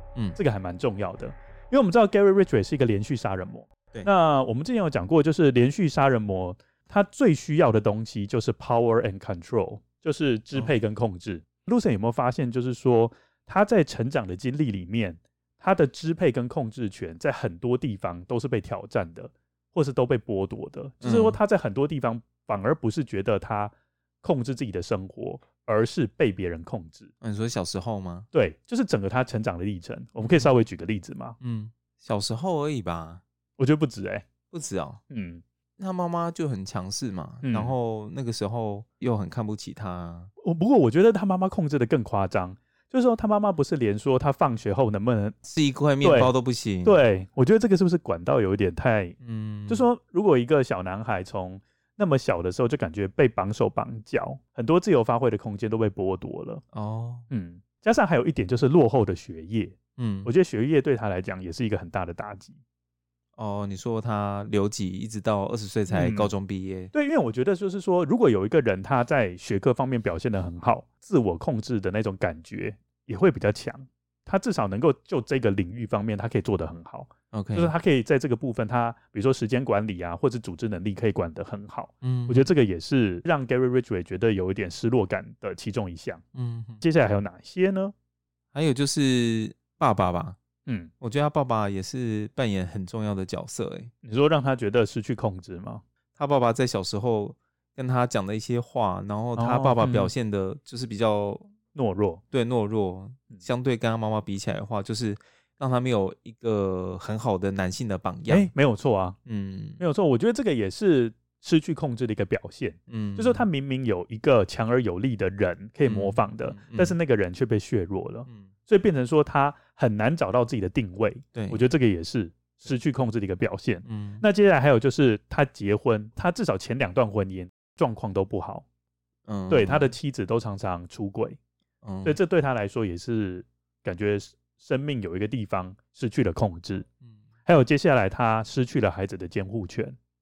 嗯这个还蛮重要的，因为我们知道 Gary Ridgway 是一个连续杀人魔。对那我们之前有讲过，就是连续杀人魔他最需要的东西就是 power and control，就是支配跟控制。Lucy 哦有没有发现，就是说他在成长的经历里面，他的支配跟控制权在很多地方都是被挑战的，或是都被剥夺的。就是说，嗯他在很多地方反而不是觉得他控制自己的生活，而是被别人控制。那嗯你说小时候吗？对，就是整个他成长的历程。我们可以稍微举个例子吗？嗯，小时候而已吧，我觉得不止哎、不止哦。嗯，他妈妈就很强势嘛，嗯然后那个时候又很看不起他，我不过我觉得他妈妈控制的更夸张，就是说他妈妈不是连说他放学后能不能？吃一块面对包都不行。，对我觉得这个是不是管到有一点太嗯，就说如果一个小男孩从那么小的时候就感觉被绑手绑脚，很多自由发挥的空间都被剥夺了。哦，嗯，加上还有一点就是落后的学业，嗯我，觉得学业对他来讲也是一个很大的打击。哦，你说他留级一直到二十岁才嗯高中毕业，对，因为我觉得就是说，如果有一个人他在学科方面表现得很好，自我控制的那种感觉也会比较强。他至少能够就这个领域方面，他可以做得很好， OK，就是他可以在这个部分，他比如说时间管理啊，或者组织能力可以管得很好。嗯我觉得，这个也是让 Gary Ridgway 觉得有一点失落感的其中一项。嗯，嗯接下来还有哪些呢？还有就是爸爸吧，嗯，我觉得他爸爸也是扮演很重要的角色、欸，你说让他觉得失去控制吗？他爸爸在小时候跟他讲的一些话，然后他哦爸爸嗯表现的就是比较、懦弱，对懦弱，嗯相对跟他妈妈比起来的话，就是让他没有一个很好的男性的榜样。哎、没有错啊，嗯没有错。我觉得这个也是失去控制的一个表现，嗯，就是说他明明有一个强而有力的人可以模仿的，嗯嗯嗯但是那个人却被削弱了，嗯所以变成说他很难找到自己的定位。对，我觉得这个也是失去控制的一个表现。嗯那接下来还有就是他结婚，他至少前两段婚姻状况都不好，嗯对他的妻子都常常出轨，嗯所以这对他来说也是感觉生命有一个地方失去了控制。嗯还有接下来他失去了孩子的监护权，